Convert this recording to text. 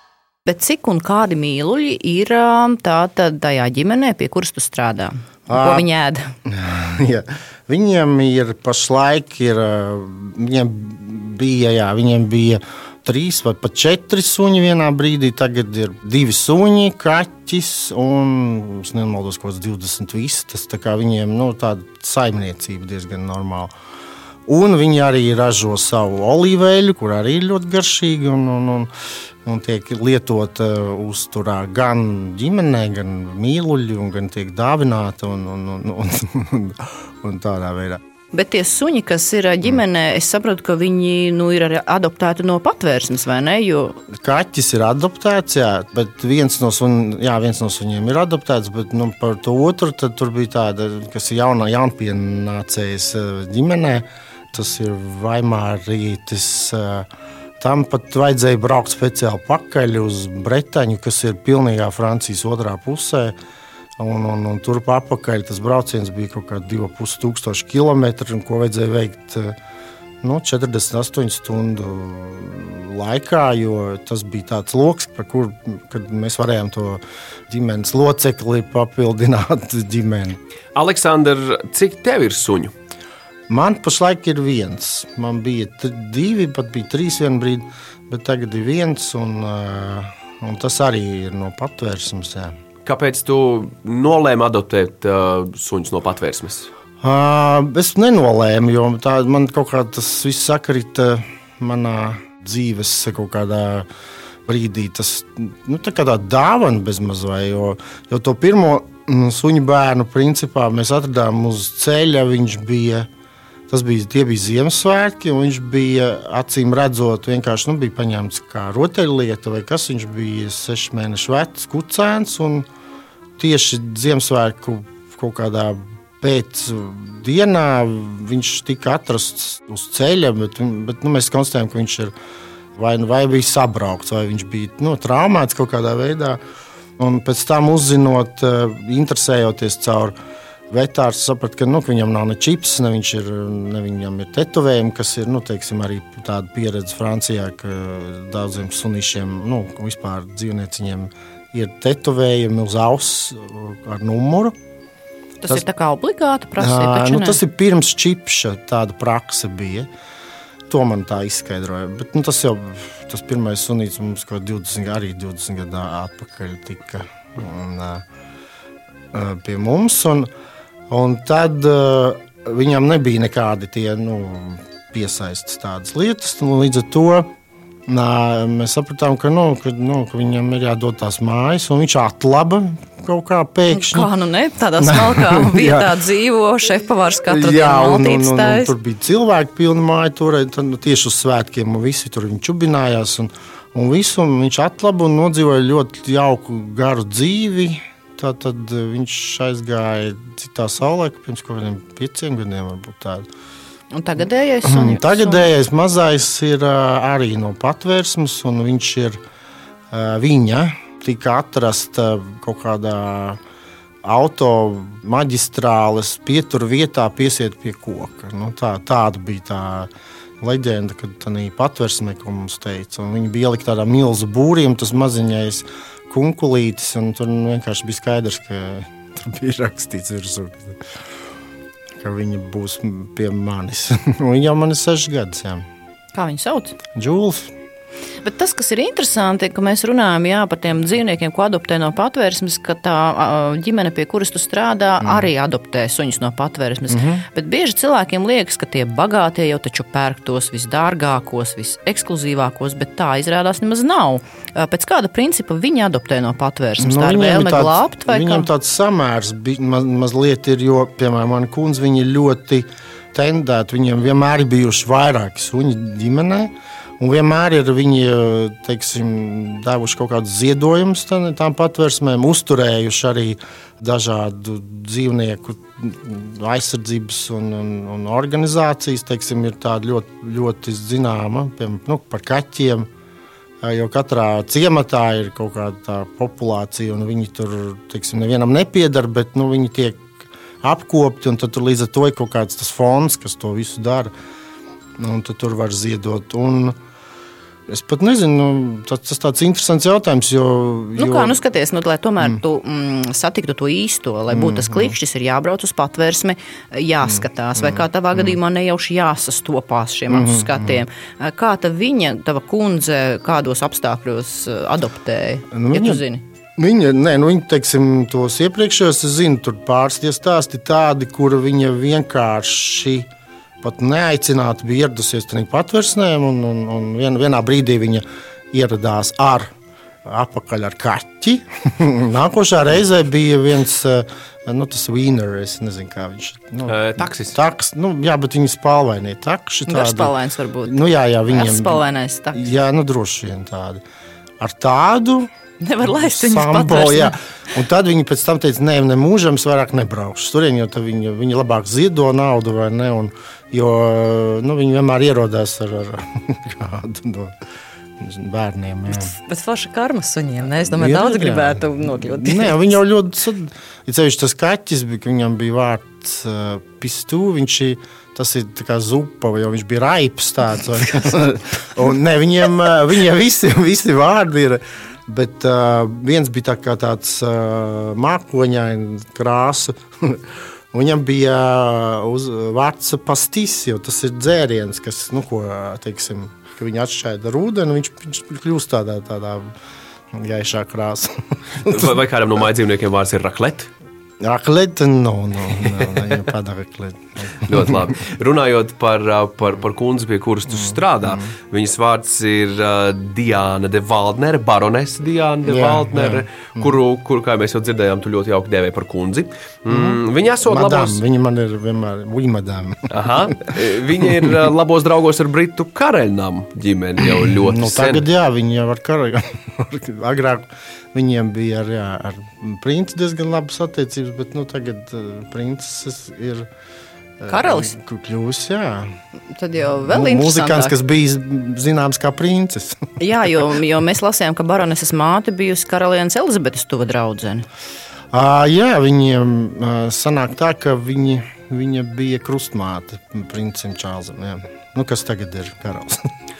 Bet cik un kādi mīluļi ir tātad tajā ģimenē, pie kuras tu strādā? Ko viņi ēd? ja. Viņiem ir pašlaik, ir, viņiem bija, jā, viņiem bija trīs vai pat četri suņi vienā brīdī. Tagad ir divi suņi, kaķis un es nemaldos, kaut kāds 20 vistas. Tā kā viņiem nu, tāda saimniecība diezgan normāla. Un viņi arī ražo savu olīveļu, kur arī ir ļoti garšīga un, un, un, un tiek lietota uzturā gan ģimenē, gan mīluļi, gan tiek dāvināta un, un, un, un, un, un tādā veidā. Bet tie suņi, kas ir ģimenē, es saprotu, ka viņi nu, ir adoptēti no patvērsmes, vai ne? Jo... Kaķis ir adoptēts, jā, bet viens no, sun, jā, viens no suņiem ir adoptēts. Bet nu, par to otru tur bija tāda, kas ir jaunā, jaunpienācējs ģimenē tas ir Vaimārītis. Tam pat vajadzēja braukt speciāli pakaļ uz Bretaņu, kas ir pilnīgā Francijas otrā pusē. Un, un, un turp apakaļ tas brauciens bija kaut kādi 2,5 km, un ko vajadzēja veikt nu, 48 stundu laikā, jo tas bija tāds lokus, kuru mēs varējām to ģimenes locekli papildināt ģimeni. Aleksandr, cik tev ir suņu? Man pašlaik ir viens. Man bija divi, pat bija trīs vienā brīdī, bet tagad ir viens. Un, un tas arī ir no patvērsmes. Jā. Kāpēc tu nolēmi adoptēt uh, suņus no patvērsmes? Uh, es nenolēmu, jo tā, man kaut kā tas viss sakrita manā dzīves kaut kādā brīdī. Tas nu, tā kā tā dāvana bezmazliet, jo, jo to pirmo mm, suņu bērnu principā mēs atradām uz ceļa. Viņš bija Tas bija, bija Ziemassvētki, un viņš bija acīm redzot, vienkārši nu, bija paņemts kā rotaļlieta, vai kas viņš bija sešu mēnešu vecs, kucēns. Tieši Ziemassvētku kaut kādā pēcdienā viņš tika atrasts uz ceļa, bet, bet nu, mēs konstatējam, ka viņš ir vai, nu, vai bija sabraukts, vai viņš bija nu, traumēts kaut kādā veidā. Un pēc tam uzzinot, eh, interesējoties caur viņu Vetārs saprata, ka, nu, ka viņam nav ne čips, ne, ir, ne viņam ir tetovējumi, kas ir nu, teiksim, arī tāda pieredze Francijā, ka daudziem sunīšiem, nu, vispār dzīvnieciņiem ir tetovējumi uz auss ar numuru. Tas, tas ir tā kā obligāti prasība. Nu, tas ir pirms čipša tāda praksa bija. To man tā izskaidroja. Bet, nu, tas jau tas pirmais sunīts mums kaut 20, arī 20 gadu atpakaļ tika un, uh, pie mums. Un, uh, Un tad uh, viņam nebija nekādi tie nu, piesaistas tādas lietas. Līdz ar to nā, mēs sapratām, ka, nu, ka, nu, ka viņam ir jādod tās mājas, un viņš atlaba kaut kā pēkšņi. Kā nu ne, tādā smalkā vietā dzīvo šefpavārs katru jā, dienu. Un, un, un, un, tur bija cilvēki pilni māja, tur nu, tieši uz svētkiem, un visi tur viņi čubinājās. Un, un visu un viņš atlaba un nodzīvoja ļoti jauku, garu dzīvi Tā tad eh, viņš aizgāja citā saulē, pirms kaut kādiem pieciem gadiem. Un tagadējais suņi? Tagadējais mazais ir uh, arī no patvērsmes, un viņš ir uh, viņa. Tika atrasta kaut kādā automaģistrāles pietur vietā, piesiet pie koka. Nu, tā, tāda bija tā leģenda, kad tā patvērsme, ko mums teica. Un viņi bija ielikt tādā milzu būrī, un tas maziņais kunkulītis, un tur vienkārši bija skaidrs, ka tur bija rakstīts virsū, ka viņa būs pie manis. viņa jau man ir seši. Jā. Kā viņu sauc? Džūls. Bet tas, kas ir interesanti, ka mēs runājam jā, par tiem dzīvniekiem, ko adoptē no patvērsmes, ka tā ģimene, pie kuras tu strādā, mm. arī adoptē suņus no patvērsmes. Mm -hmm. Bet bieži cilvēkiem liekas, ka tie bagātie jau taču pērk tos visdārgākos, visekskluzīvākos, bet tā izrādās nemaz nav. Pēc kāda principa viņi adoptē no patvērsmes? Nu, tā ir vēlme tāds, glābt vai viņam kā? tāds samērs maz, mazliet ir, jo, piemēram, mana kundze, viņa ļoti tendēta, viņiem vienmēr ir bijuši vairāki suņi ģimenei. Un vienmēr ir viņi teiksim, devuši kaut kādus ziedojumus tām patvērsmēm, uzturējuši arī dažādu dzīvnieku aizsardzības un, un, un organizācijas. Teiksim, ir tāda ļoti, ļoti zināma piemēram, nu, par kaķiem. Jo katrā ciematā ir kaut kāda populācija, un viņi tur teiksim, nevienam nepiedara, bet nu, viņi tiek apkopti. Tad līdz ar to ir kaut kāds fonds, kas to visu dara. Un tur var ziedot. Un, uh, Es pat nezinu, nu, tas, tas tāds interesants jautājums. Jo, jo... Nu kā, nu skaties, nu, lai tomēr mm. tu mm, satiktu to īsto, lai būtu tas mm, mm. klikšķis, ir jābrauc uz patvērsmi, jāskatās, mm. vai kā tavā mm. gadījumā nejauši jāsastopās šiem mm. skatiem. Kā ta viņa, tava kundze, kādos apstākļos adoptēja? Nu, ja viņa... Viņa, nē, nu, viņa teiksim, tos iepriekšējos, es zinu, tur pāris tie stāsti tādi, kur viņa vienkārši pat neaicināti bija ieradusies tajā patversnēm, un, un, un vien, vienā brīdī viņa ieradās ar apakaļ ar kaķi. Nākošā reizē bija viens eh, nu, tas Wiener, es nezinu, kā viņš ir. Nu, uh, taksis. Taks, nu, jā, bet viņi spalvainie takši. Tādi. Spalvains varbūt. Nu, jā, jā, viņiem. Spalvainais taksis. Jā, nu, droši vien tādi. Ar tādu Nevar laist viņu sambo. Un tad viņi pēc tam teica, nē, ne mūžam es vairāk nebraukšu. Tur jau viņi, viņi labāk ziedo naudu vai ne. Un, jo nu, viņi vienmēr ierodās ar, ar kādu no bērniem. Jā. Bet, bet forša karma suņiem. Ne? Es domāju, jā, daudz jā. gribētu nokļūt. Nē, viņi jau ļoti, ja ceļš tas kaķis, bija, viņam bija vārds uh, pistū, viņš ir, tas ir kā zupa, jau viņš bija raips tāds. un, ne, viņiem, viņiem visi, visi vārdi ir Bet uh, viens bija tā tāds uh, mākoņains krāsa. Viņam bija uz, vārds pastis, jo tas ir dzēriens, kas, nu, ko, teiksim, ka viņi atšķaida ar ūdeni, viņš, viņš kļūst tādā, tādā gaišā krāsā. vai, vai kādam no mājdzīvniekiem vārds ir raklet? Raklet, no, no, no, no, Ļoti labi. Runājot par, par, par kundzi, pie kuras tu strādā, mm. viņas vārds ir uh, Diana de Valdnere, baronese Diana de jā, Valdnere, jā. Mm. Kuru, kuru, kā mēs jau dzirdējām, tu ļoti jauki dēvēji par kundzi. Mm, viņa esot labos... Viņa man ir vienmēr, viņa madām. Aha, viņa ir labos draugos ar Britu karaļnam ģimeni jau ļoti nu, sen. Tagad jā, viņa jau ar karaļam. Agrāk viņiem bija ar, jā, ar princi diezgan labas attiecības, bet nu, tagad uh, princis ir Karalis. Kļūs, jā. Tad jau vēl ir muzikants, kas bija zināms kā princis. jā, jo, jo mēs lasījām, ka baroneses māte bijusi karalienes Elizabetes tuva draudzene. Uh, jā, viņiem uh, sanāk tā, ka viņi, viņa bija krustmāte princim Čārlzam, nu, kas tagad ir karalis.